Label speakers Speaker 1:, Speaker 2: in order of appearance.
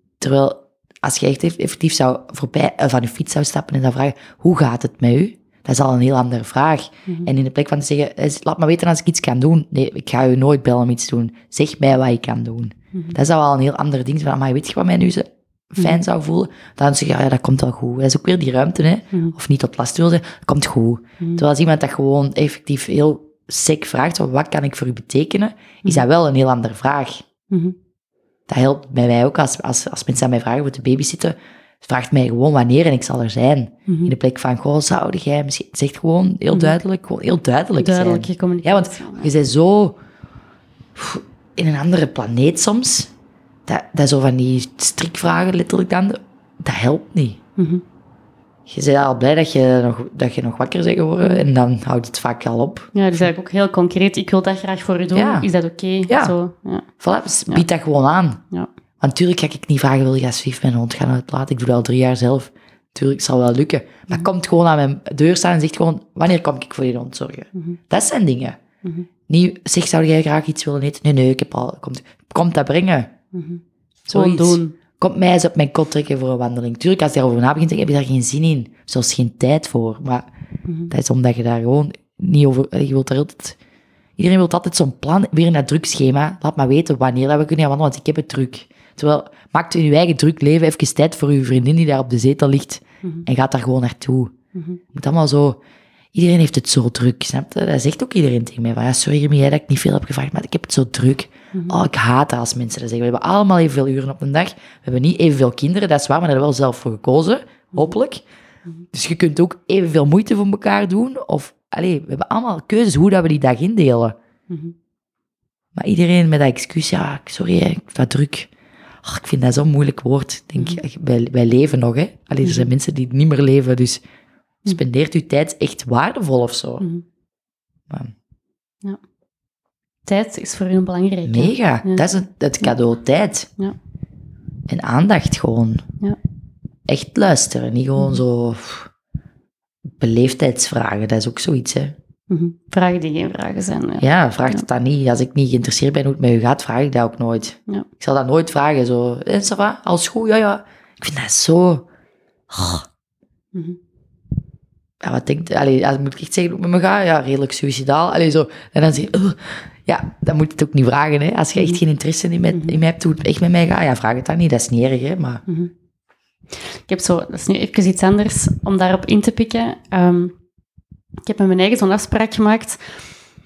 Speaker 1: Terwijl, als je echt effectief zou voorbij, eh, van je fiets zou stappen en zou vragen, hoe gaat het met u? Dat is al een heel andere vraag.
Speaker 2: Mhm.
Speaker 1: En in de plek van te zeggen, eh, laat me weten als ik iets kan doen. Nee, ik ga u nooit bellen om iets te doen. Zeg mij wat ik kan doen.
Speaker 2: Mhm.
Speaker 1: Dat zou al een heel ander ding zijn. Maar weet je wat mij nu zo fijn
Speaker 2: Mhm.
Speaker 1: zou voelen? Dan zeg je, ja, ja, dat komt wel goed. Dat is ook weer die ruimte, hè. Of niet tot last wil zijn, komt goed. Terwijl als iemand dat gewoon effectief heel sec vraagt, wat kan ik voor u betekenen? Is dat wel een heel andere vraag. Dat helpt bij mij ook, als, als, als mensen aan mij vragen voor te babysitten, vraagt mij gewoon wanneer en ik zal er zijn.
Speaker 2: Mhm.
Speaker 1: In de plek van, goh, zou jij misschien... Zegt gewoon heel
Speaker 2: Mhm.
Speaker 1: duidelijk, gewoon heel duidelijk,
Speaker 2: Duidelijke
Speaker 1: zijn.
Speaker 2: communicatie.
Speaker 1: Ja, want je bent zo pff, in een andere planeet soms. Dat, dat zo van die strikvragen letterlijk dan, dat helpt niet.
Speaker 2: Mhm.
Speaker 1: Je bent al blij dat je nog, dat je nog wakker bent geworden en dan houdt het vaak al op.
Speaker 2: Ja, dus eigenlijk ook heel concreet. Ik wil dat graag voor u doen.
Speaker 1: Ja.
Speaker 2: Is dat oké?
Speaker 1: Ja.
Speaker 2: Zo, ja.
Speaker 1: Voilà, dus bied dat gewoon aan.
Speaker 2: Ja.
Speaker 1: Want natuurlijk ga ik niet vragen, wil je alsjeblieft mijn hond gaan uitlaten? Ik doe dat al drie jaar zelf. Tuurlijk, zal wel lukken. Maar komt gewoon aan mijn deur staan en zegt gewoon, wanneer kom ik voor die hond zorgen?
Speaker 2: Mhm.
Speaker 1: Dat zijn dingen.
Speaker 2: Mhm.
Speaker 1: Niet, zeg, zou jij graag iets willen eten? Nee, nee, ik heb al... Komt, komt dat brengen.
Speaker 2: Mhm.
Speaker 1: Zoiets.
Speaker 2: doen.
Speaker 1: Komt mij eens op mijn kot trekken voor een wandeling. Tuurlijk, als je daarover na begint, heb je daar geen zin in. Zelfs geen tijd voor. Maar
Speaker 2: Mhm.
Speaker 1: dat is omdat je daar gewoon niet over... Je wilt altijd... Iedereen wil altijd zo'n plan, weer in dat drukschema. Laat maar weten wanneer dat we kunnen gaan wandelen, want ik heb het druk. Terwijl, maakt in je eigen druk leven even tijd voor je vriendin die daar op de zetel ligt.
Speaker 2: Mhm.
Speaker 1: En gaat daar gewoon naartoe.
Speaker 2: Mhm.
Speaker 1: Het moet allemaal zo... Iedereen heeft het zo druk, snap je? Dat zegt ook iedereen tegen mij. Van, ja, sorry dat ik niet veel heb gevraagd, maar ik heb het zo druk.
Speaker 2: Mhm.
Speaker 1: Oh, ik haat dat als mensen dat zeggen. We hebben allemaal evenveel uren op een dag. We hebben niet evenveel kinderen, dat is waar, maar daar hebben we wel zelf voor gekozen. Hopelijk. Dus je kunt ook evenveel moeite voor elkaar doen. Of, allee, we hebben allemaal keuzes hoe dat we die dag indelen.
Speaker 2: Mhm.
Speaker 1: Maar iedereen met dat excuus, ja, sorry, ik dat druk. Ik vind dat zo'n moeilijk woord. Denk, wij, wij leven nog, hè. Allee, er zijn mensen die niet meer leven, dus spendeert uw tijd echt waardevol of zo.
Speaker 2: Mhm.
Speaker 1: Maar
Speaker 2: Tijd is voor u belangrijk.
Speaker 1: mega.
Speaker 2: Ja.
Speaker 1: Dat is het, het cadeau tijd.
Speaker 2: Ja.
Speaker 1: En aandacht gewoon.
Speaker 2: Ja.
Speaker 1: Echt luisteren, niet gewoon zo pff, beleefdheidsvragen. Dat is ook zoiets, hè.
Speaker 2: Mhm. Vragen die geen vragen zijn. Ja.
Speaker 1: Ja, vraag
Speaker 2: Ja.
Speaker 1: het dan niet. Als ik niet geïnteresseerd ben hoe het met u gaat, vraag ik dat ook nooit.
Speaker 2: Ja.
Speaker 1: Ik zal dat nooit vragen, zo, ça va, alles goed? Ja, ja. Ik vind dat zo... Oh, ja, wat denkt... Allee, als moet ik echt zeggen hoe het met me gaat? Ja, redelijk suicidaal. Allee, zo. En dan zeg je... Ja, dan moet je het ook niet vragen, hè. Als je echt
Speaker 2: Mhm.
Speaker 1: geen interesse in mij, in mij hebt hoe het echt met mij gaat, ja, vraag het dan niet. Dat is niet erg, hè. Maar.
Speaker 2: Ik heb zo, dat is nu even iets anders om daarop in te pikken. Ehm, ik heb met mijn eigen zo'n afspraak gemaakt,